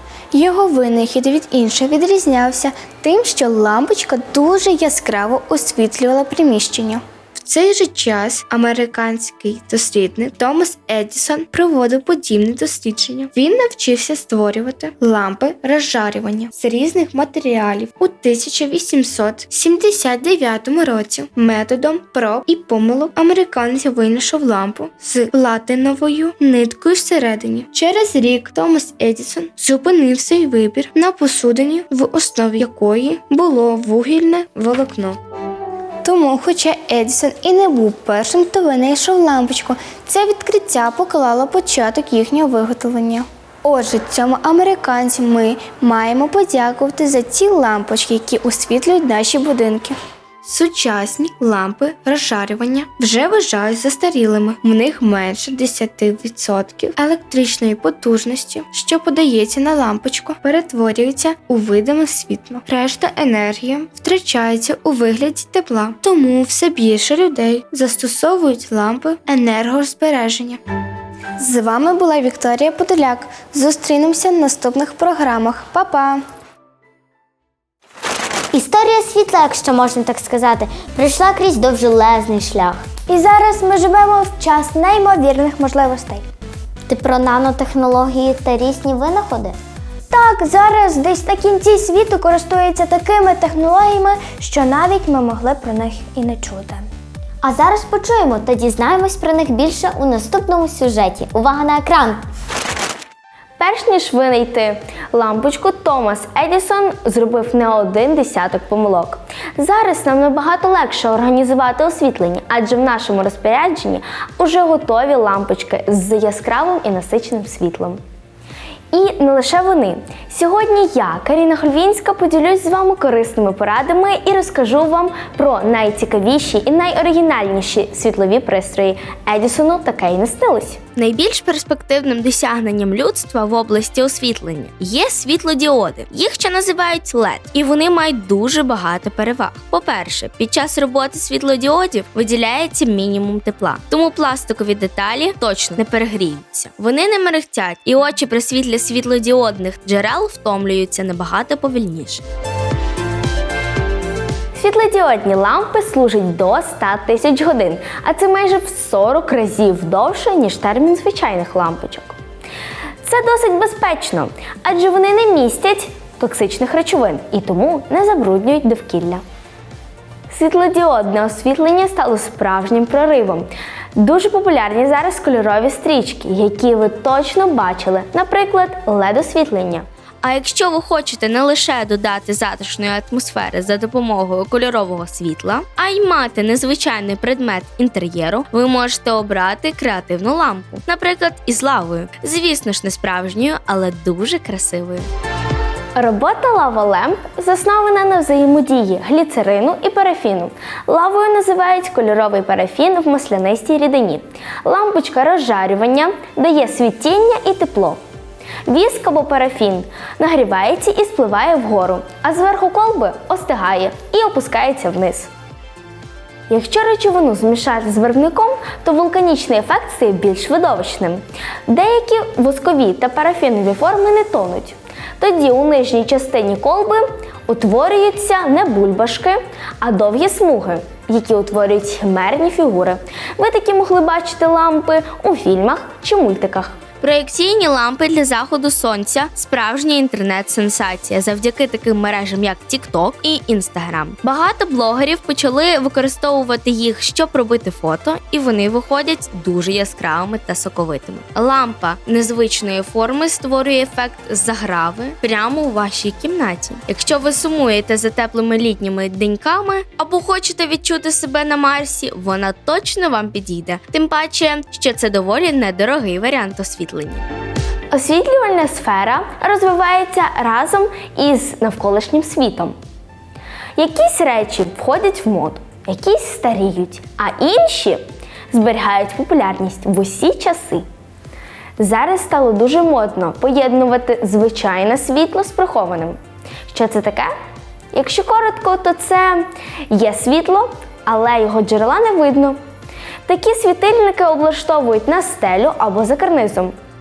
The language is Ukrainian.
Його винахід від інших відрізнявся тим, що лампочка дуже яскраво освітлювала приміщення. Цей же час американський дослідник Томас Едісон проводив подібне дослідження. Він навчився створювати лампи розжарювання з різних матеріалів у 1879 році. Методом проб і помилок американець винайшов лампу з платиновою ниткою всередині. Через рік Томас Едісон зупинив свій вибір на посудині, в основі якої було вугільне волокно. Тому, хоча Едісон і не був першим, хто винайшов лампочку, це відкриття поклало початок їхнього виготовлення. Отже, цьому американцю ми маємо подякувати за ці лампочки, які освітлюють наші будинки. Сучасні лампи розжарювання вже вважають застарілими. В них менше 10% електричної потужності, що подається на лампочку, перетворюється у видиме світло. Решта енергії втрачається у вигляді тепла, тому все більше людей застосовують лампи енергозбереження. З вами була Вікторія Подоляк. Зустрінемося в наступних програмах. Па-па! Історія світла, якщо можна так сказати, пройшла крізь довжелезний шлях. І зараз ми живемо в час неймовірних можливостей. Ти про нанотехнології та різні винаходи? Так, зараз десь на кінці світу користуються такими технологіями, що навіть ми могли про них і не чути. А зараз почуємо та дізнаємось про них більше у наступному сюжеті. Увага на екран! Перш ніж винайти лампочку, Томас Едісон зробив не один десяток помилок. Зараз нам набагато легше організувати освітлення, адже в нашому розпорядженні уже готові лампочки з яскравим і насиченим світлом. І не лише вони. Сьогодні я, Каріна Хольвінська, поділюсь з вами корисними порадами і розкажу вам про найцікавіші і найоригінальніші світлові пристрої Едісону таке й не снилось. Найбільш перспективним досягненням людства в області освітлення є світлодіоди. Їх ще називають LED, і вони мають дуже багато переваг. По-перше, під час роботи світлодіодів виділяється мінімум тепла, тому пластикові деталі точно не перегріються. Вони не мерехтять, і очі при світлі світлодіодних джерел втомлюються набагато повільніше. Світлодіодні лампи служать до 100 тисяч годин, а це майже в 40 разів довше, ніж термін звичайних лампочок. Це досить безпечно, адже вони не містять токсичних речовин і тому не забруднюють довкілля. Світлодіодне освітлення стало справжнім проривом. Дуже популярні зараз кольорові стрічки, які ви точно бачили, наприклад, LED-освітлення. А якщо ви хочете не лише додати затишної атмосфери за допомогою кольорового світла, а й мати незвичайний предмет інтер'єру, ви можете обрати креативну лампу, наприклад, із лавою. Звісно ж, не справжньою, але дуже красивою. Робота лаволемп заснована на взаємодії гліцерину і парафіну. Лавою називають кольоровий парафін в маслянистій рідині. Лампочка розжарювання дає світіння і тепло. Віск або парафін нагрівається і спливає вгору, а зверху колби остигає і опускається вниз. Якщо речовину змішати з барвником, то вулканічний ефект стає більш видовищним. Деякі воскові та парафінові форми не тонуть. Тоді у нижній частині колби утворюються не бульбашки, а довгі смуги, які утворюють химерні фігури. Ви такі могли бачити лампи у фільмах чи мультиках. Проекційні лампи для заходу сонця справжня інтернет-сенсація завдяки таким мережам, як TikTok і Instagram. Багато блогерів почали використовувати їх, щоб робити фото, і вони виходять дуже яскравими та соковитими. Лампа незвичної форми створює ефект заграви прямо у вашій кімнаті. Якщо ви сумуєте за теплими літніми деньками або хочете відчути себе на Марсі, вона точно вам підійде. Тим паче, що це доволі недорогий варіант освітлення. Освітлювальна сфера розвивається разом із навколишнім світом. Якісь речі входять в моду, якісь старіють, а інші зберігають популярність в усі часи. Зараз стало дуже модно поєднувати звичайне світло з прихованим. Що це таке? Якщо коротко, то це є світло, але його джерела не видно. Такі світильники облаштовують на стелю або за карнизом.